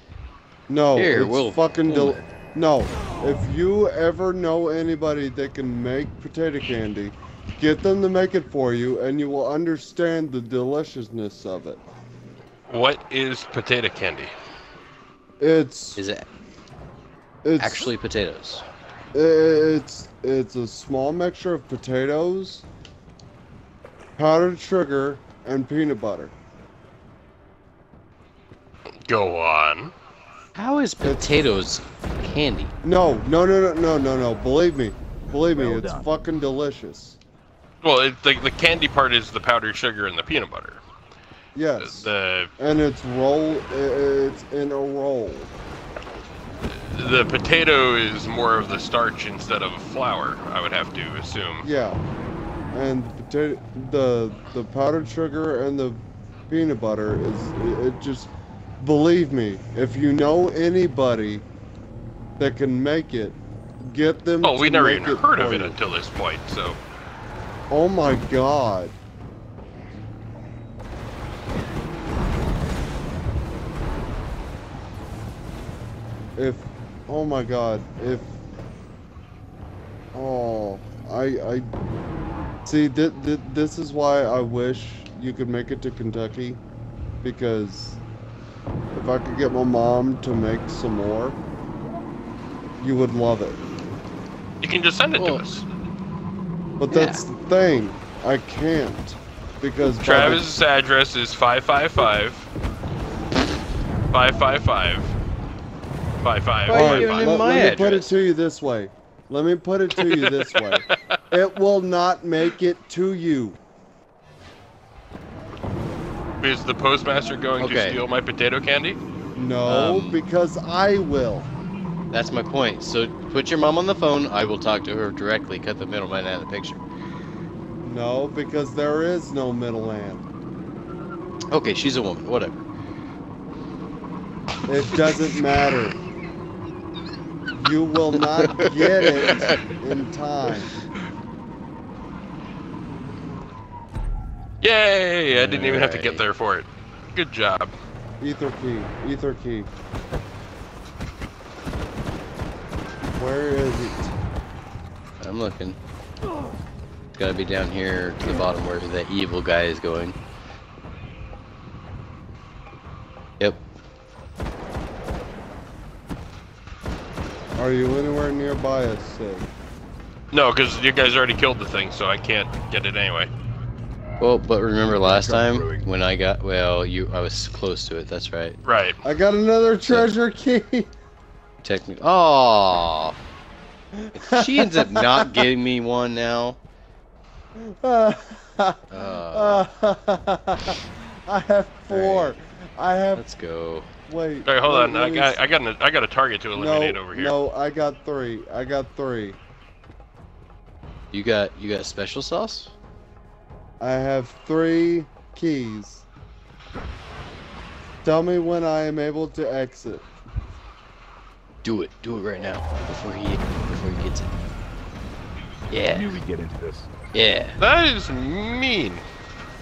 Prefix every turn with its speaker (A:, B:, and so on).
A: No,
B: Here,
A: it's
B: we'll-
A: fucking
B: we'll-
A: del- No, if you ever know anybody that can make potato candy, get them to make it for you, and you will understand the deliciousness of it.
C: What is potato candy?
A: It's
B: Is it
A: it's
B: actually potatoes?
A: it's it's a small mixture of potatoes, powdered sugar, and peanut butter.
C: Go on.
B: How is potatoes candy?
A: No, no, no, no, no, no, no. Believe me, believe me,
D: Well
A: it's
D: done.
A: fucking delicious.
C: Well, it, the, the candy part is the powdered sugar and the peanut butter.
A: Yes.
C: The
A: and it's roll. It's in a roll.
C: the potato is more of the starch instead of flour. I would have to assume.
A: Yeah. And the potato, the the powdered sugar and the peanut butter is it, it just believe me, if you know anybody that can make it, get them
C: Oh, we never even heard of it
A: you.
C: until this point. So
A: Oh my god. If oh my god, if oh, I I see th- th- this is why I wish you could make it to Kentucky because if I could get my mom to make some more, you would love it.
C: you can just send it
B: Well,
C: to us.
A: But that's the thing. I can't. Because by the-
C: Travis's address is 555 555
B: Why are
C: 555.
B: giving him
A: let, let me put it to you this way. Let me put it to you this way. It will not make it to you.
C: Is the postmaster going to steal my potato candy?
A: No,
B: Um,
A: because I will.
B: That's my point. So put your mom on the phone. I will talk to her directly. Cut the middleman out of the picture.
A: No, because there is no middleland.
B: Okay, she's a woman. Whatever.
A: It doesn't matter. You will not get it in time.
C: Yay! I didn't even have to get there for it. Good job.
A: Ether key. Ether key. Where is it?
B: I'm looking. It's gotta be down here to the bottom where the evil guy is going. Yep.
A: Are you anywhere nearby us, Sid?
C: No, because you guys already killed the thing, so I can't get it anyway.
B: Well, but remember last time
D: brewing.
B: when I got well, you I was close to it. That's right.
C: Right.
A: I got another treasure key.
B: Technically. Oh. She ends up not getting me one now. Uh,
A: I have four. I have.
B: let's go.
A: Wait.
C: All right, hold
A: wait,
C: on. I got
A: s-
C: I got an, I got a target to eliminate
A: no,
C: over here.
A: No, I got three. I got three.
B: You got you got special sauce?
A: I have three keys. Tell me when I am able to exit.
B: Do it. Do it right now before he before he gets it.
D: I
B: Yeah.
D: knew we'd get into this.
B: Yeah.
C: That is mean.